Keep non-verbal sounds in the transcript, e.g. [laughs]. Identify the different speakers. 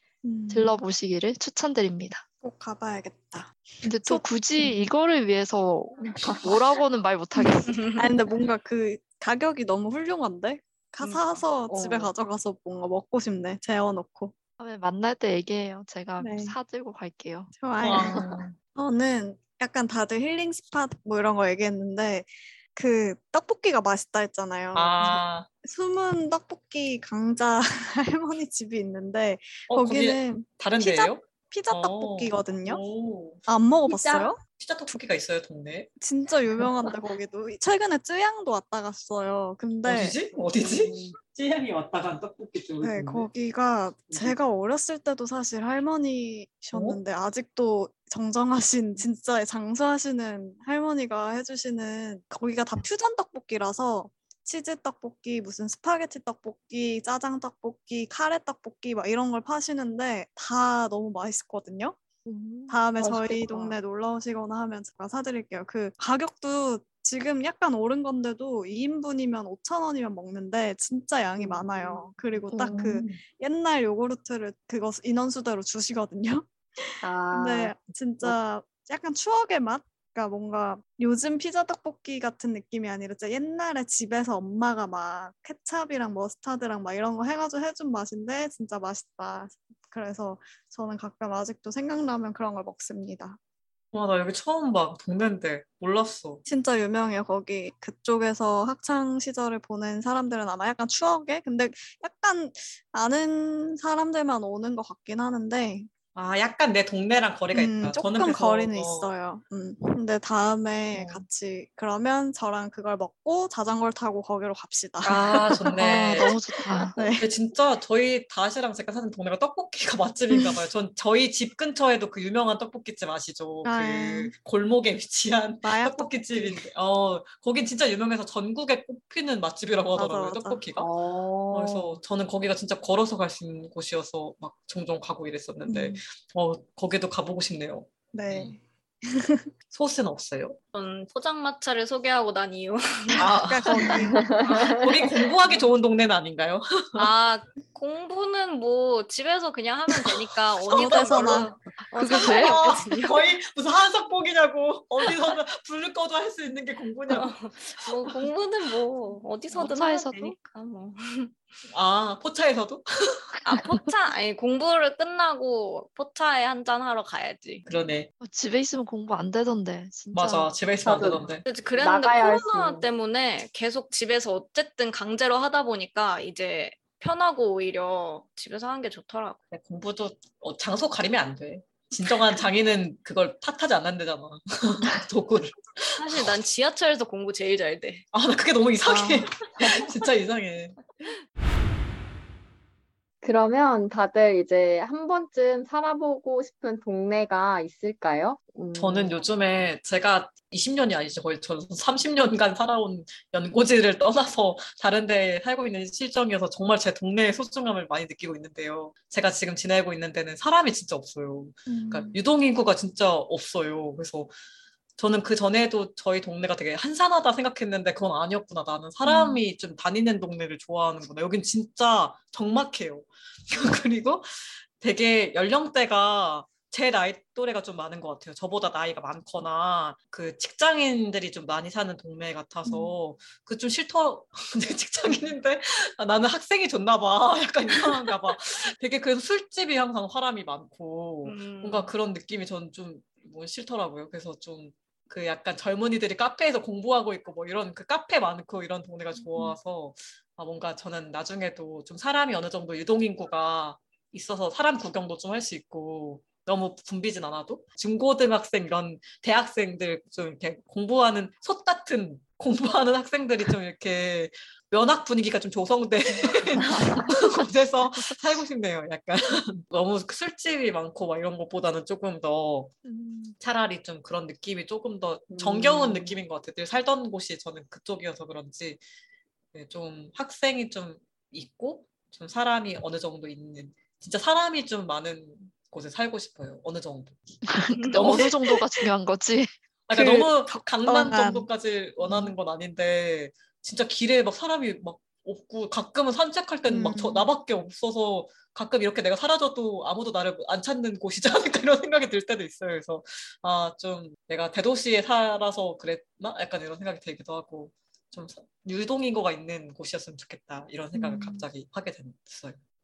Speaker 1: 음.
Speaker 2: 들러보시기를 추천드립니다.
Speaker 1: 꼭 가봐야겠다.
Speaker 2: 근데 또 굳이 이거를 위해서 뭐라고는 말 못하겠어. [laughs]
Speaker 1: 아 근데 뭔가 그 가격이 너무 훌륭한데? 가
Speaker 3: 그러니까.
Speaker 1: 사서 집에
Speaker 3: 어.
Speaker 1: 가져가서 뭔가 먹고 싶네. 재워놓고.
Speaker 2: 다음에 만날 때 얘기해요. 제가
Speaker 1: 네.
Speaker 2: 사들고 갈게요.
Speaker 1: 좋아요.
Speaker 4: 와. [laughs]
Speaker 1: 저는 약간 다들 힐링 스팟 뭐 이런 거 얘기했는데 그 떡볶이가 맛있다 했잖아요.
Speaker 4: 아,
Speaker 1: 숨은 떡볶이 강자 [laughs] 할머니 집이 있는데
Speaker 4: 어, 거기
Speaker 1: 거기는
Speaker 4: 다른
Speaker 1: 피자-
Speaker 4: 데예요?
Speaker 1: 피자
Speaker 4: 어.
Speaker 1: 떡볶이거든요.
Speaker 4: 오.
Speaker 1: 안 먹어봤어요?
Speaker 4: 피자 떡볶이가 있어요, 동네에?
Speaker 1: 진짜 유명한데 거기도 최근에 쯔양도 왔다 갔어요. 근데
Speaker 4: 어디지? 어디지? 찌양이 왔다 간 떡볶이집.
Speaker 1: 네, 거기가 제가 어렸을 때도 사실 할머니셨는데 아직도 정정하신 [laughs] 진짜 장수하시는 할머니가 해주시는 거기가 다 퓨전 떡볶이라서 치즈 떡볶이, 무슨 스파게티 떡볶이, 짜장 떡볶이, 카레 떡볶이 막 이런 걸 파시는데 다 너무 맛있거든요. 다음에 저희
Speaker 3: 맛있겠다.
Speaker 1: 동네 놀러 오시거나 하면 제가 사드릴게요. 그 가격도 지금 약간 오른 건데도 2인분이면 5,000원이면 먹는데 진짜 양이
Speaker 3: 음.
Speaker 1: 많아요. 그리고 딱그
Speaker 3: 음.
Speaker 1: 옛날 요구르트를 그거 인원수대로 주시거든요. [laughs]
Speaker 3: 아,
Speaker 1: 근데 진짜 약간 추억의 맛? 그러니까 뭔가 요즘 피자 떡볶이 같은 느낌이 아니라 진짜 옛날에 집에서 엄마가 막 케찹이랑 머스타드랑 막 이런 거 해가지고 해준 맛인데 진짜 맛있다. 그래서 저는 가끔 아직도 생각나면 그런 걸 먹습니다.
Speaker 4: 와, 나 여기 처음 봐. 동네인데. 몰랐어.
Speaker 1: 진짜 유명해요. 거기 그쪽에서 학창 시절을 보낸 사람들은 아마 약간 추억에 근데 약간 아는 사람들만 오는 것 같긴 하는데
Speaker 4: 아, 약간 내 동네랑 거리가
Speaker 1: 음,
Speaker 4: 있다.
Speaker 1: 조금
Speaker 4: 저는
Speaker 1: 거리는
Speaker 4: 어,
Speaker 1: 있어요. 음. 근데 다음에
Speaker 4: 어.
Speaker 1: 같이 그러면 저랑 그걸 먹고 자전거를 타고 거기로 갑시다.
Speaker 4: 아, 좋네.
Speaker 2: 아, [laughs] 너무 좋다.
Speaker 1: 네.
Speaker 4: 근데 진짜 저희 다시랑 제가 사는 동네가 떡볶이가 [laughs] 맛집인가 봐요. 전 저희 집 근처에도 그 유명한 떡볶이집 아시죠?
Speaker 1: 아.
Speaker 4: 그 골목에 위치한 [laughs] 떡볶이집인데, 어, 거긴 진짜 유명해서 전국에 꼽히는 맛집이라고
Speaker 1: 맞아,
Speaker 4: 하더라고요,
Speaker 1: 맞아.
Speaker 4: 떡볶이가.
Speaker 3: 어.
Speaker 4: 그래서 저는 거기가 진짜 걸어서 갈 수 있는 곳이어서 막 종종 가고 이랬었는데,
Speaker 1: 음.
Speaker 4: 어, 거기도 가보고 싶네요.
Speaker 1: 네.
Speaker 4: 소스는 없어요?
Speaker 5: 전 포장마차를 소개하고 난 이후
Speaker 4: 아, [laughs]
Speaker 1: 그러니까 거기 [laughs]
Speaker 4: 공부하기 좋은 동네는 아닌가요? [laughs]
Speaker 5: 아 공부는 뭐 집에서 그냥 하면 되니까
Speaker 1: 어디서나.
Speaker 5: 별로
Speaker 2: 그게
Speaker 5: 어,
Speaker 2: 돼?
Speaker 5: 없거든요.
Speaker 4: 거의 무슨 한석봉이냐고 어디서나 불을 꺼도 할 수 있는 게 공부냐고
Speaker 5: 뭐 공부는 뭐 어디서든 하면
Speaker 2: 포차에서도?
Speaker 5: 되니까 뭐.
Speaker 4: 아 포차에서도?
Speaker 5: 아 포차 아니 공부를 끝나고 포차에 한 잔 하러 가야지.
Speaker 4: 그러네
Speaker 2: 어, 집에 있으면 공부 안 되던데 진짜.
Speaker 4: 맞아 집에 있으면 안. 되던데
Speaker 5: 그랬는데 코로나. 때문에 계속 집에서 어쨌든 강제로 하다 보니까 이제 편하고 오히려 집에서 하는 게 좋더라고.
Speaker 4: 근데 공부도 어, 장소 가리면 안 돼 진정한 장인은 그걸 탓하지 않는다잖아 [laughs] 도구를
Speaker 5: 사실 난 지하철에서 공부 제일 잘 돼.
Speaker 4: 아 나 그게 너무 이상해 [laughs] 진짜 이상해
Speaker 3: 그러면 다들 이제 한 번쯤 살아보고 싶은 동네가 있을까요? 음,
Speaker 4: 저는 요즘에 제가 20년이 아니죠 거의 저는 30년간 살아온 연고지를 떠나서 다른 데 살고 있는 실정이어서 정말 제 동네의 소중함을 많이 느끼고 있는데요 제가 지금 지내고 있는 데는 사람이 진짜 없어요 그러니까
Speaker 1: 음.
Speaker 4: 유동인구가 진짜 없어요. 그래서 저는 그 전에도 저희 동네가 되게 한산하다 생각했는데 그건 아니었구나. 나는 사람이 좀 다니는 동네를 좋아하는구나. 여긴 진짜 적막해요. [laughs] 그리고 되게 연령대가 제 나이 또래가 좀 많은 것 같아요. 저보다 나이가 많거나 그 직장인들이 좀 많이 사는 동네 같아서 그좀 싫더. 근데 [laughs] 직장인인데 아, 나는 학생이 좋나 봐. [laughs] 약간 이상한가 봐. 되게 그래서 술집이 항상 사람이 많고
Speaker 5: 음.
Speaker 4: 뭔가 그런 느낌이 저는 좀뭐 싫더라고요. 그래서 좀 그 약간 젊은이들이 카페에서 공부하고 있고 뭐 이런 그 카페 많고 이런 동네가 좋아서 아 뭔가 저는 나중에도 좀 사람이 어느 정도 유동인구가 있어서 사람 구경도 좀 할 수 있고 너무 붐비진 않아도 중고등학생 이런 대학생들 좀 이렇게 공부하는 솥 같은 공부하는 학생들이 좀 이렇게 면학 분위기가 좀 조성된 [laughs] 곳에서 살고 싶네요. 약간 너무 술집이 많고 막 이런 것보다는 조금 더
Speaker 1: 음.
Speaker 4: 차라리 좀 그런 느낌이 조금 더 정겨운
Speaker 3: 음.
Speaker 4: 느낌인 것 같아요. 늘 살던 곳이 저는 그쪽이어서 그런지 네, 좀 학생이 좀 있고 좀 사람이 어느 정도 있는 진짜 사람이 좀 많은 곳에 살고 싶어요. 어느 정도. [laughs]
Speaker 2: 어느 정도가 중요한 거지?
Speaker 4: 그러니까
Speaker 1: 그
Speaker 4: 너무 강남 정도까지 원하는 건 아닌데 진짜 길에 막 사람이 막 없고 가끔은 산책할 때는 막저
Speaker 1: 음.
Speaker 4: 나밖에 없어서 가끔 이렇게 내가 사라져도 아무도 나를 안 찾는 곳이지 않을까 이런 생각이 들 때도 있어요. 그래서 아 좀 내가 대도시에 살아서 그랬나? 약간 이런 생각이 들기도 하고 좀 사- 유동인구가 있는 곳이었으면 좋겠다 이런 생각을
Speaker 1: 음.
Speaker 4: 갑자기 하게 됐어요.